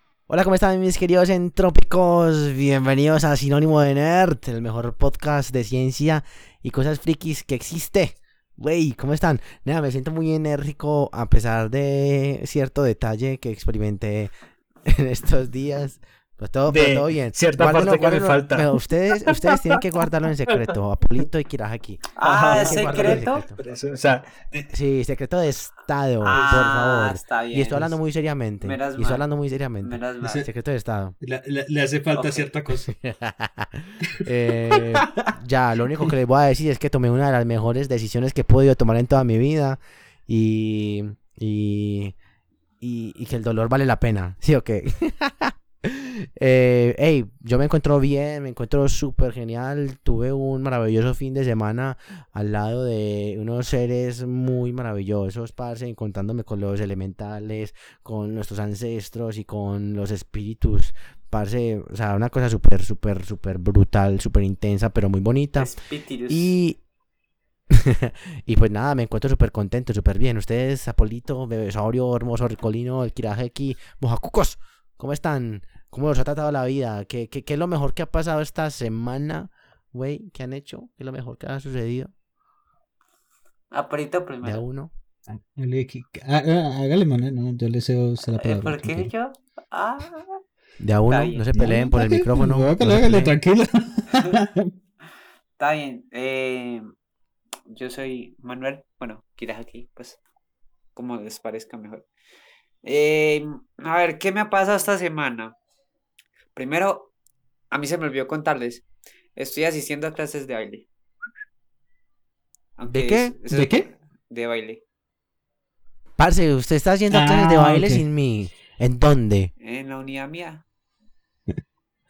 Hola, ¿cómo están mis queridos entrópicos? Bienvenidos a Sinónimo de Nerd, el mejor podcast de ciencia y cosas frikis que existe. Wey, ¿cómo están? Nada, me siento muy enérgico a pesar de cierto detalle que experimenté en estos días. Pues todo, De pero todo bien. cierta parte que me guárdenlo, falta. pero ustedes, ustedes tienen que guardarlo en secreto. Apolito y Kirahaki. Ah, en secreto. secreto. Pero o sea, Sí, secreto de Estado, por Ah, favor. está bien. Y estoy hablando muy seriamente. Menos Y estoy mal. hablando muy seriamente. Menos mal. Secreto de Estado. le, le- le hace falta Ok. cierta cosa. Eh, ya, lo único que les voy a decir es que tomé una de las mejores decisiones que he podido tomar en toda mi vida y, y, y, y que el dolor vale la pena. Sí, ok. eh, hey, yo me encuentro bien, me encuentro súper genial. Tuve un maravilloso fin de semana al lado de unos seres muy maravillosos, parce, contándome con los elementales, con nuestros ancestros y con los espíritus. Parce, o sea, una cosa súper, súper, súper brutal, súper intensa, pero muy bonita. Espíritus. Y. y pues nada, me encuentro súper contento, súper bien. Ustedes, Apolito, Bebesaurio, Hermoso Ricolino, el Kirajeki, Mojacucos, ¿cómo están? ¿Cómo los ha tratado la vida? ¿Qué, qué, qué es lo mejor que ha pasado esta semana, güey? ¿Qué han hecho? ¿Qué es lo mejor que ha sucedido? Aprito De a primero. uno. Hágale, há- hágale, Manuel, no, yo le cedo la Eh, palabra. ¿Por qué yo? Ah. De a uno, no se peleen por el micrófono. no, no Hágale, hágale, tranquilo. Está bien. Eh, yo soy Manuel. Bueno, quieras aquí, pues, como les parezca mejor. Eh, a ver, ¿qué me ha pasado esta semana? Primero, a mí se me olvidó contarles. Estoy asistiendo a clases de baile. Aunque qué? es- ¿De qué? De baile. Parce, usted está haciendo clases de Ah, baile sin mí. ¿En dónde? En la unidad mía.